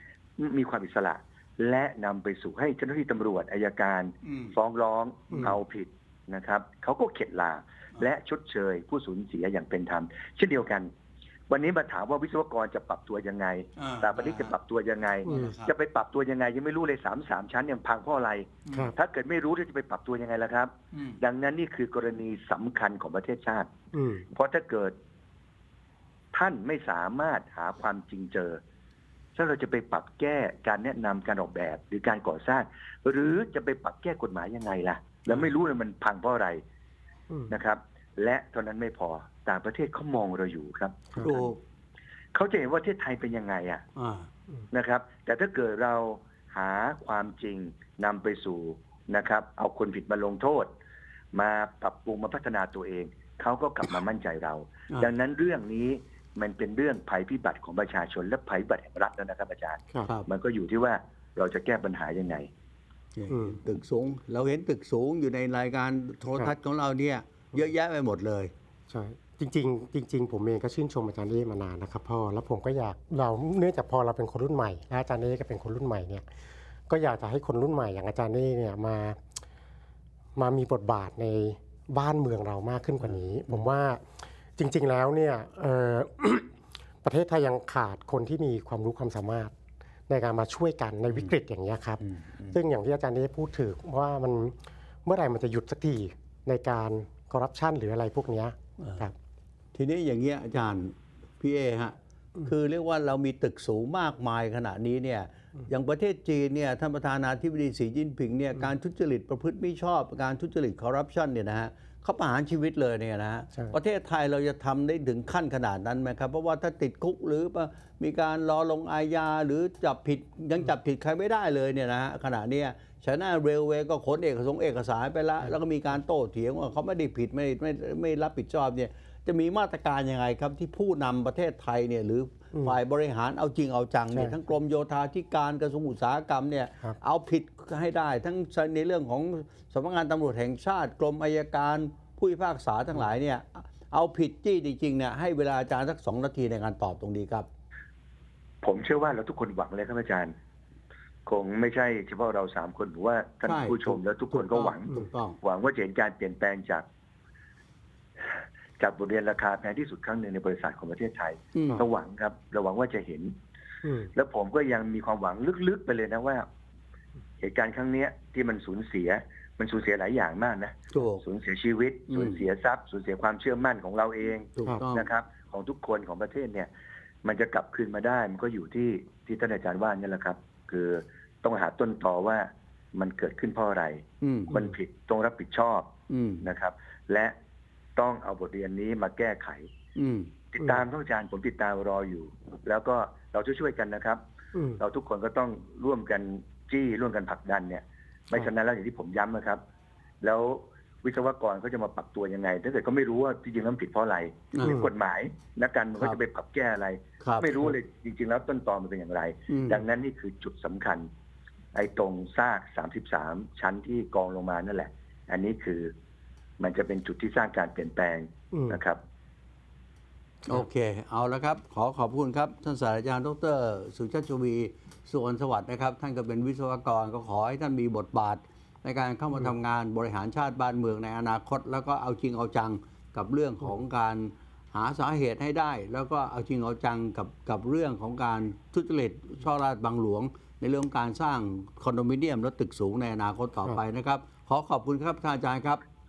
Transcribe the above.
มีความอิสระ และนำไปสู่ให้เจ้าหน้าที่ตำรวจอายการอืมฟ้องร้องอืมเอาผิดนะครับเขาก็เข็ดหลาบและชดเชยผู้สูญเสียอย่างเป็นธรรมเช่นเดียวกัน วันนี้มาถามว่าวิศวกรจะปรับตัวยังไงอ่าสถาปนิกจะปรับตัวยังไงอืมจะไปปรับตัวยังไง ยังไม่รู้เลยสามสามชั้นยังพังเพราะอะไร ครับ ถ้าเกิดไม่รู้แล้วจะไปปรับตัวยังไงล่ะครับ อืมดังนั้นนี่คือกรณีสำคัญของประเทศชาติ อืม เพราะถ้าเกิด ท่านไม่สามารถหาความจริงเจอถ้าเราจะไปปรับแก้การแนะนำการออกแบบ หรือการก่อสร้าง หรือจะไปปรับแก้กฎหมายยังไงล่ะแล้วไม่รู้เลยมันพังเพราะอะไรอืมนะครับ และเท่านั้นไม่พอต่างประเทศเขามองเราอยู่ครับถูกเขาจะเห็นว่าประเทศไทยเป็นยังไงอะอ่านะครับ แต่ถ้าเกิดเราหาความจริงนำไปสู่นะครับ เอาคนผิดมาลงโทษ มาปรับปรุงมาพัฒนาตัวเองเขาก็กลับมามั่นใจเราอ่าดังนั้นเรื่องนี้มันเป็นเรื่องภัยพิบัติของประชาชนและภัยพิบัติแห่งรัฐแล้วนะครับอาจารย์ครับครับมันก็อยู่ที่ว่าเราจะแก้ปัญหายังไงเนี่ยอืมตึกสูง เราเห็นตึกสูงอยู่ในรายการโทรทัศน์ของเราเนี่ย เยอะแยะไปหมดเลยใช่จริงๆ จริง ๆ ผมเองก็ชื่นชมอาจารย์เอมานานนะครับพ่อแล้วผมก็อยากเราเนื่องจากพอเราเป็นคนรุ่นใหม่และอาจารย์เอก็เป็นคนรุ่นใหม่เนี่ยก็อยากจะให้คนรุ่นใหม่อย่างอาจารย์เอเนี่ยมา มามีบทบาทในบ้านเมืองเรามากขึ้นกว่านี้ ผมว่าจริง ๆ แล้วเนี่ยเอ่อประเทศไทยยังขาดคนที่มีความรู้ความสามารถในการมาช่วยกันในวิกฤตอย่างนี้ยครับอืมอืมซึ่งอย่างที่อาจารย์ได้พูดถึงว่ามันเมื่อไหร่มันจะหยุดสักทีในการ คอร์รัปชันหรืออะไรพวกเนี้ยครับ ทีนี้อย่างเงี้ยอาจารย์พี่เอฮะคือเรียกว่าเรามีตึกสูงมากมายขนาดนี้เนี่ยอย่างประเทศจีนเนี่ยท่านประธานาธิบดีสีจิ้นผิงเนี่ยการทุจริตประพฤติไม่ชอบ การทุจริตคอร์รัปชันเนี่ยนะฮะเขาประหารชีวิตเลยเนี่ยนะฮะใช่ประเทศไทยเราจะทำได้ถึงขั้นขนาดนั้นไหมครับ เพราะว่าถ้าติดคุกหรือมีการรอลงอาญาหรือจับผิดยังจับผิดใครไม่ได้เลยเนี่ยนะฮะขณะเนี้ย ชนะเรลเวย์ก็ขนเอกสงเอกสารไปแล้วแล้วก็มีการโต้เถียงว่าเขาไม่ได้ผิดไม่ไม่ไม่รับผิดชอบเนี่ยจะมีมาตรการยังไงครับที่ผู้นำประเทศไทยเนี่ยหรืออมฝ่ายบริหารเอาจริงเอาจังเนี่ยใช่ทั้งกรมโยธาธิการกระทรวงอุตสาหกรรมเนี่ยครับเอาผิดให้ได้ ทั้งในเรื่องของสำนักงานตำรวจแห่งชาติ กรมอายการผู้พิพากษาทั้งหลายเนี่ยเอาผิดจี้จริงๆเนี่ยให้เวลาอาจารย์สักสองนาทีในการตอบตรงนี้ครับ ผมเชื่อว่าเราทุกคนหวังเลยครับอาจารย์ คงไม่ใช่เฉพาะเราสามคนหรือว่าท่านใช่ผู้ชมแล้วทุกคนก็หวังถูกต้องหวังว่าจะเห็นการเปลี่ยนแปลงจาก จากบทเรียนราคาแพงที่สุดครั้งหนึ่งในบริษัทของประเทศไทยอืมเราหวังครับเราหวังว่าจะเห็นอืมแล้วผมก็ยังมีความหวังลึกๆไปเลยนะว่า เหตุการณ์ครั้งเนี้ย ที่มันสูญเสีย มันสูญเสียหลายอย่างมากนะถูกสูญเสียชีวิตอืมสูญเสียทรัพย์สูญเสียความเชื่อมั่นของเราเองถูกต้องนะครับ ของทุกคนของประเทศเนี่ย มันจะกลับคืนมาได้ มันก็อยู่ที่ที่ท่านอาจารย์ว่านี่แหละครับ คือต้องหาต้นตอว่ามันเกิดขึ้นเพราะอะไรอืมมันผิดต้องรับผิดชอบอืมนะครับ และต้องเอาบทเรียนนี้มาแก้ไขอืมติดตามท่านอาจารย์ผมติดตามรออยู่ แล้วก็เราช่วยๆกันนะครับอืมเราทุกคนก็ต้องร่วมกันจี้ร่วมกันผลักดันเนี่ย ไม่ครับฉะนั้นแล้วอย่างที่ผมย้ำนะครับ แล้ว วิศวกรเขาจะมาปรับตัวยังไงถ้าเกิดเขาไม่รู้ว่าจริงๆแล้วมันผิดเพราะอะไรอืมหรือกฎหมายนักการเมันครัก็บจะไปปรับแก้อะไรครับไม่รู้เลยจริง ๆ แล้วต้นตอมันเป็นอย่างไรอืมดังนั้นนี่คือจุดสำคัญ ไอ้ตรงซาก 33 ชั้นที่กองลงมานั่นแหละ อันนี้คือมันจะเป็นจุดที่สร้างการเปลี่ยนแปลงอืมนะครับ โอเค เอาละครับ ขอขอบคุณครับ ท่านศาสตราจารย์ดร สุชาติชวีสุวรรณสวัสดิ์นะครับ ท่านก็เป็นวิศวกรก็ขอให้ท่านมีบทบาท ในการเข้ามาทำงานบริหารชาติบ้านเมืองในอนาคต แล้วก็เอาจริงเอาจังกับเรื่องของการหาสาเหตุให้ได้ แล้วก็เอาจริงเอาจังกับกับเรื่องของการทุจริตช่อราชบางหลวง ในเรื่องของการสร้างคอนโดมิเนียมและตึกสูงในอนาคตต่อไปนะครับ ขอขอบคุณครับท่านอาจารย์ครับ